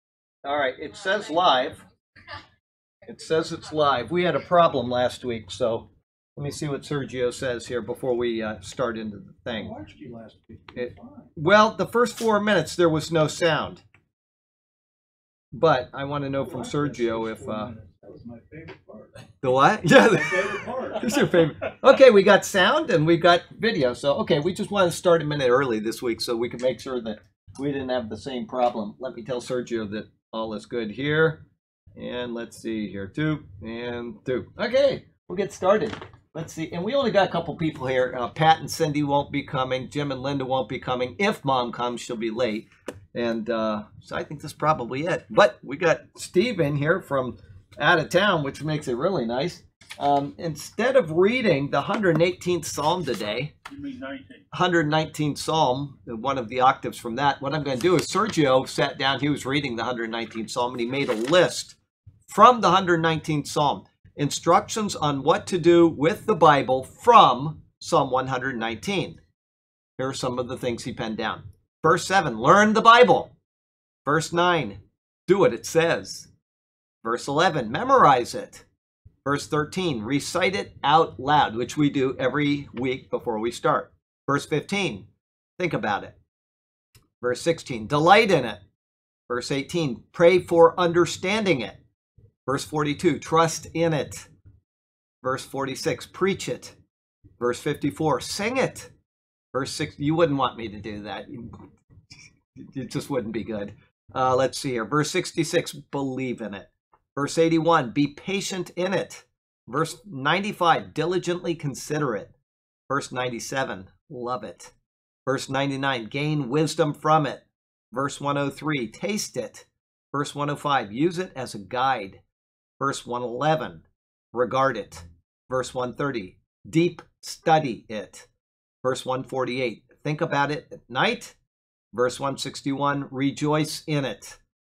All right, it says live. It says it's live. We had a problem last week, so let me see what Sergio says here before we uh, start into the I thing. watched you last week. It- Fine. Well, the first four minutes there was no sound, but I want to know from I liked that Sergio if uh. That was my favorite part. The what? Yeah. Part. Who's your favorite? Okay, we got sound and we got video. So, okay, we just wanted to start a minute early this week so we could make sure that we didn't have the same problem. Let me tell Sergio that all is good here. And let's see here, two and two. Okay, we'll get started. Let's see. And we only got a couple people here. Uh, Pat and Cindy won't be coming. Jim and Linda won't be coming. If mom comes, she'll be late. And uh, so I think that's probably it. But we got Steve in here from out of town, which makes it really nice. Um, instead of reading the 118th Psalm today, You mean 19. 119th Psalm, one of the octaves from that, what I'm going to do is Sergio sat down, he was reading the 119th Psalm, and he made a list from the 119th Psalm. Instructions on what to do with the Bible from Psalm 119. Here are some of the things he penned down. Verse 7, learn the Bible. Verse 9, do what it says. Verse 11, memorize it. Verse 13, recite it out loud, which we do every week before we start. Verse 15, think about it. Verse 16, delight in it. Verse 18, pray for understanding it. Verse 42, trust in it. Verse 46, preach it. Verse 54, sing it. Verse 6, you wouldn't want me to do that. It just wouldn't be good. Uh, let's see here. Verse 66, believe in it. Verse 81, be patient in it. Verse 95, diligently consider it. Verse 97, love it. Verse 99, gain wisdom from it. Verse 103, taste it. Verse 105, use it as a guide. Verse 111, regard it. Verse 130, deep study it. Verse 148, think about it at night. Verse 161, rejoice in it.